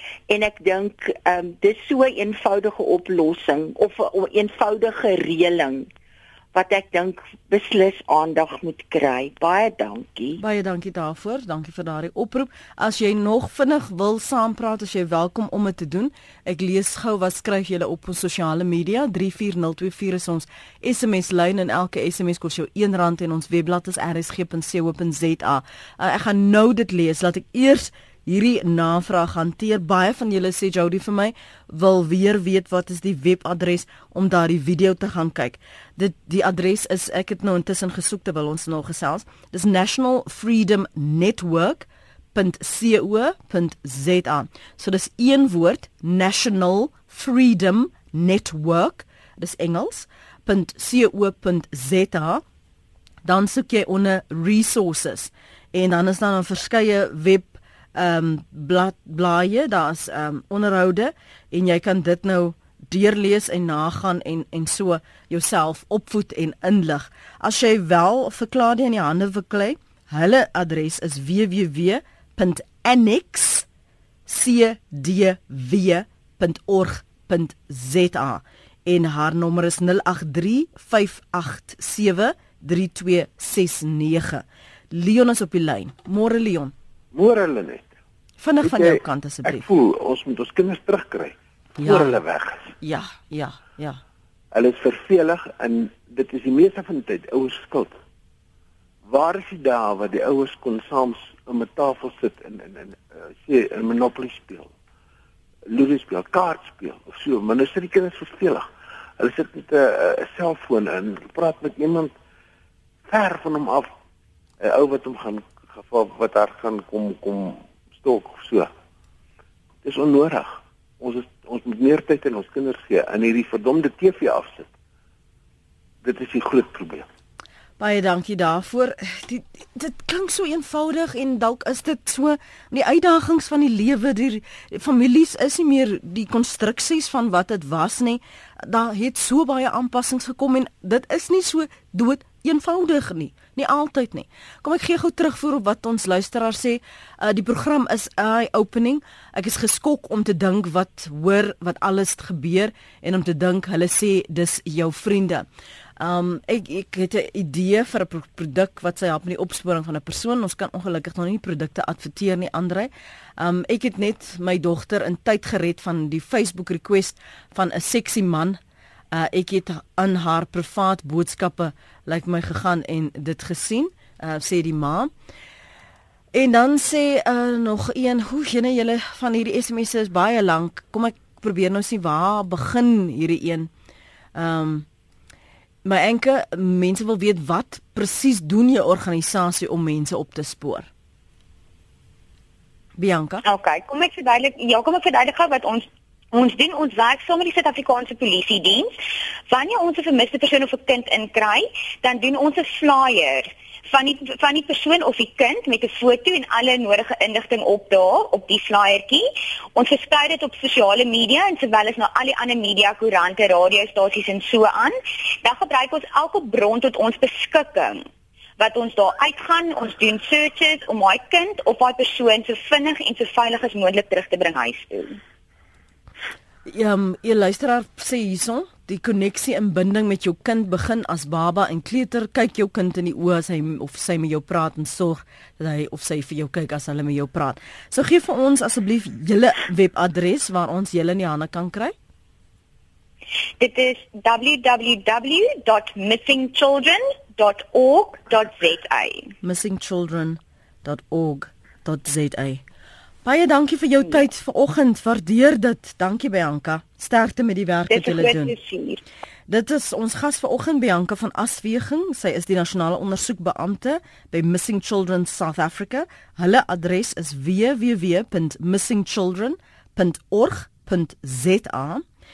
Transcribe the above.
en ek dink ehm um, dis so 'n eenvoudige oplossing of 'n eenvoudige reëling wat ek dink beslis aandag moet kry. Baie dankie. Baie dankie daarvoor. Dankie vir daardie oproep. As jy nog vinnig wil saampraat, as jy welkom om dit te doen. Ek lees gou wat skryf julle op ons sosiale media. 34024 is ons SMS lyn en elke SMS kos jou R1 en ons webblad is rsg.co.za. Uh, ek gaan nou dit lees. Laat ek eers hierdie navraag hanteer. Baie van julle sê Jody vir my wil weer weet wat is die webadres om daardie video te gaan kyk. Dit die adres is ek het nou intussen gesoek terwyl ons nou gesels. Dis National Freedom Network .co.za. So dis een woord National Freedom Network. Dis Engels. .co.za. Dan soek jy onder resources en dan is daar 'n verskeie web ehm um, blad blaaie, daar's ehm um, onderhoude en jy kan dit nou deurlees en nagaan en en so jouself opvoed en inlig. As jy wel verklaar die in die hande verklei, hulle adres is www.annexcdw.org.za en haar nommer is 0835873269. Leon is op die lyn. Môre Leon. Môre hulle net. Vinnig van jou kant asseblief. Ek voel ons moet ons kinders terugkry ja. voor hulle weg is. Ja, ja, ja. Hulle is vervelig en dit is die meeste van die tyd ouers skuld. Waar is die dae wat die ouers kon saam om 'n tafel sit en en en uh, sê 'n monopoly speel? Ludo speel, kaart speel of so, maar nou sit die kinders vervelig. Hulle sit met 'n uh, selfoon en praat met iemand ver van hom af. 'n Ou wat hom gaan geval wat daar gaan kom kom stok of so. Dis onnodig. Ons is, ons moet meer tyd aan ons kinders gee en hierdie verdomde TV afsit. Dit is die groot probleem. Baie dankie daarvoor. Dit dit klink so eenvoudig en dalk is dit so die uitdagings van die lewe, die families is nie meer die konstruksies van wat dit was nie. Daar het so baie aanpassings gekom en dit is nie so dood eenvoudig nie. Nie altyd nie. Kom ek gee gou terugvoer op wat ons luisteraar sê. Uh die program is eye opening. Ek is geskok om te dink wat hoor wat alles gebeur en om te dink hulle sê dis jou vriende. Um ek ek het 'n idee vir 'n produk wat sy help met die opsporing van 'n persoon. Ons kan ongelukkig nog nie produkte adverteer nie, Andre. Um ek het net my dogter in tyd gered van die Facebook request van 'n seksie man. Uh ek het aan haar privaat boodskappe lyk like my gegaan en dit gesien, uh sê die ma. En dan sê uh nog een, hoe jene julle van hierdie SMS'e is baie lank. Kom ek probeer nou sien waar begin hierdie een. Um my enke mense wil weet wat presies doen jou organisasie om mense op te spoor. Bianca. Okay, kom ek verduidelik. Ja, kom ek verduidelik gou wat ons ons doen. Ons werk saam met die Suid-Afrikaanse Polisie Diens. Wanneer ons 'n vermiste persoon of 'n kind inkry, dan doen ons 'n flyer van die van die persoon of die kind met 'n foto en alle nodige inligting op daar op die flyertjie. Ons versprei dit op sosiale media en sowel as na al die ander media, koerante, radiostasies en so aan. Dan gebruik ons elke bron tot ons beskikking wat ons daar uitgaan, ons doen searches om my kind of daai persoon so vinnig en so veilig as moontlik terug te bring huis toe. Ja, um, jy luisteraar sê hierson, die koneksie en binding met jou kind begin as baba en kleuter. Kyk jou kind in die oë as hy of sy met jou praat en sorg dat hy of sy vir jou kyk as hulle met jou praat. So gee vir ons asseblief julle webadres waar ons julle in die hande kan kry. Dit is www.missingchildren.org.za. missingchildren.org.za. Baie dankie vir jou tyd vanoggend. Waardeer dit. Dankie Bianca. Sterkte met die werk wat jy doen. Dit is ons gas vanoggend Bianca van Asweging. Sy is die nasionale ondersoekbeampte by Missing Children South Africa. Hulle adres is www.missingchildren.org.za